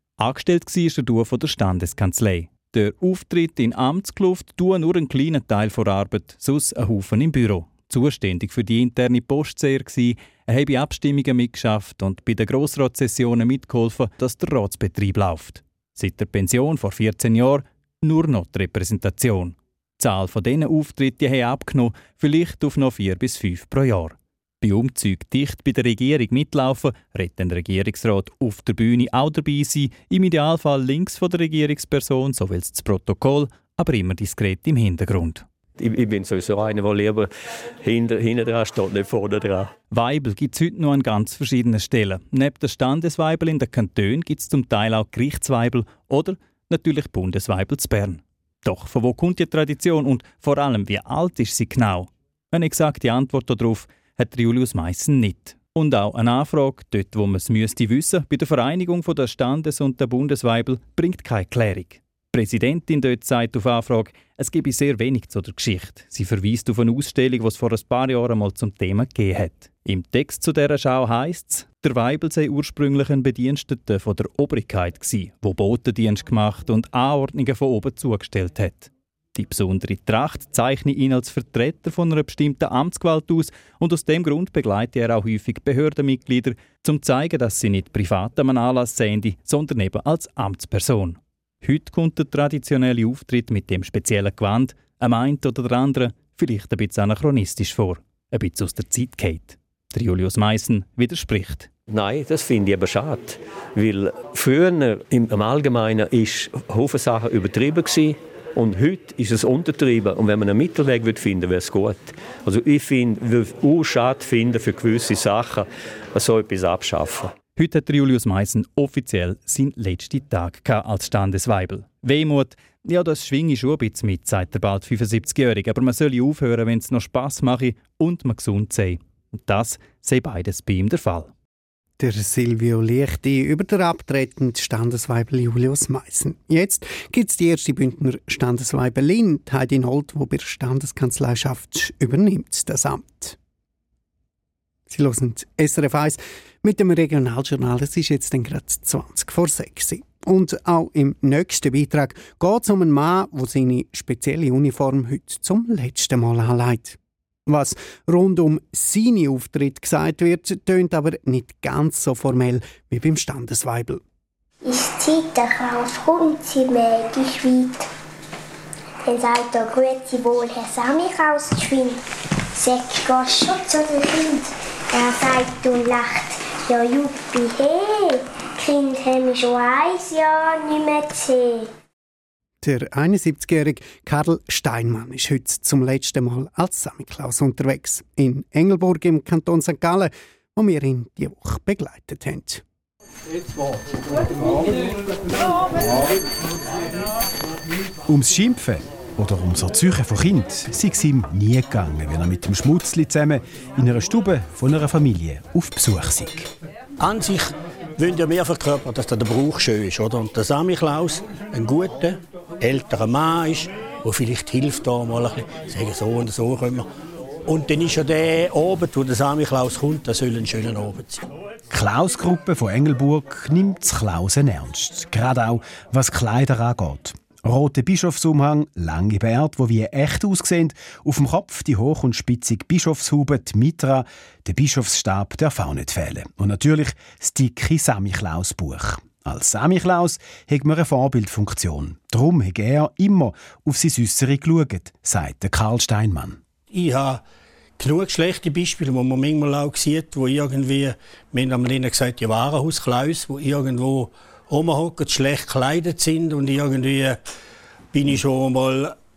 Angestellt war er von der Standeskanzlei. Der Auftritt in Amtskluft tue nur einen kleinen Teil der Arbeit, sonst ein Haufen im Büro. Zuständig für die interne Postseher war, er habe Abstimmungen mitgeschafft und bei den Grossratssessionen mitgeholfen, dass der Ratsbetrieb läuft. Seit der Pension vor 14 Jahren nur noch die Repräsentation. Die Zahl von diesen Auftritten hat abgenommen, vielleicht auf noch vier bis fünf pro Jahr. Bei Umzügen dicht bei der Regierung mitlaufen, redet ein Regierungsrat auf der Bühne auch dabei sein, im Idealfall links von der Regierungsperson, so will es das Protokoll, aber immer diskret im Hintergrund. Ich, ich bin sowieso einer, der lieber hinter, hinten dran steht, nicht vorne dran. Weibel gibt es heute noch an ganz verschiedenen Stellen. Neben der Standesweibel in den Kantonen gibt es zum Teil auch Gerichtsweibel oder natürlich Bundesweibel zu Bern. Doch von wo kommt die Tradition und vor allem, wie alt ist sie genau? Eine exakte Antwort darauf hat Julius Meissen nicht. Und auch eine Anfrage, dort wo man es müsste wissen, bei der Vereinigung der Standes- und der Bundesweibel, bringt keine Klärung. Die Präsidentin dort sagt auf Anfrage, es gebe sehr wenig zu der Geschichte. Sie verweist auf eine Ausstellung, die es vor ein paar Jahren mal zum Thema gegeben hat. Im Text zu dieser Schau heisst es, der Weibel sei ursprünglich ein Bediensteter von der Obrigkeit gsi, wo Botendienst gemacht und Anordnungen von oben zugestellt hat. Die besondere Tracht zeichne ihn als Vertreter von einer bestimmten Amtsgewalt aus und aus dem Grund begleite er auch häufig Behördenmitglieder, zum zu zeigen, dass sie nicht privat am Anlass sehen, sondern eben als Amtsperson. Heute kommt der traditionelle Auftritt mit dem speziellen Gewand am einen oder der anderen vielleicht ein bisschen anachronistisch vor, ein bisschen aus der Zeit geht. Der Julius Meissen widerspricht. Nein, das finde ich aber schade. Weil früher im Allgemeinen war Haufen Sachen übertrieben und heute ist es untertrieben. Und wenn man einen Mittelweg finden würde, wäre es gut. Also ich finde, wir auch schade finden für gewisse Sachen, so etwas abschaffen. Heute hat Julius Meissen offiziell seinen letzten Tag als Standesweibel. Wehmut, ja, das schwinge schon ein bisschen mit, sagt der bald 75-Jährige. Aber man soll aufhören, wenn es noch Spass mache und man gesund sei. Und das sei beides bei ihm der Fall. Der Silvio Lichti über der abtretende Standesweibel Julius Meissen. Jetzt gibt es die erste Bündner Standesweibelin, Heidi Nold, die bei der Standeskanzlei schafft, übernimmt das Amt. Sie hören SRF 1 Mit dem Regionaljournal, es ist jetzt gerade 20 vor 6 Und auch im nächsten Beitrag geht es um einen Mann, der seine spezielle Uniform heute zum letzten Mal anlegt. Was rund um seine Auftritt gesagt wird, tönt aber nicht ganz so formell wie beim Standesweibel. Ich den Kraus und sie magisch weit. Dann sagt er, grüezi wohl, Herr Samichlaus, geschwind. Sagst du Schutz oder Kind? Er sagt und lacht, ja Juppi, hey, Kind haben wir schon ein Jahr nicht mehr gesehen. Der 71-jährige Karl Steinmann ist heute zum letzten Mal als Samichlaus unterwegs. In Engelburg im Kanton St. Gallen, wo wir ihn diese Woche begleitet haben. Ums Schimpfen oder ums Erzeugen von Kind sei es ihm nie gegangen, wenn er mit dem Schmutzli zusammen in einer Stube von einer Familie auf Besuch sei. An sich wollen ja mehr verkörpern, dass der Brauch schön ist. Oder? Und der Samichlaus ein guter, älterer Mann ist, der vielleicht hilft, da mal ein bisschen, sagen so und so können wir. Und dann ist ja der Abend, wo der Samichlaus kommt, der soll ein schöner Abend sein. Die Klaus-Gruppe von Engelburg nimmt das Klausen ernst. Gerade auch, was Kleider angeht. Rote Bischofsumhang, lange Bärte, wo wie echt aussehen, auf dem Kopf die hoch- und spitzige Bischofshaube, die Mitra, der Bischofsstab darf auch nicht fehlen. Und natürlich das dicke Samichlaus-Buch. Als Samichlaus hat man eine Vorbildfunktion. Darum hat er immer auf sein Süssere geschaut, sagt Karl Steinmann. Ich habe genug schlechte Beispiele, wo man manchmal auch sieht, wo irgendwie, wir haben ihnen gesagt, die Warenhausklaus, wo irgendwo rumhocken, schlecht gekleidet sind und irgendwie bin ich schon mal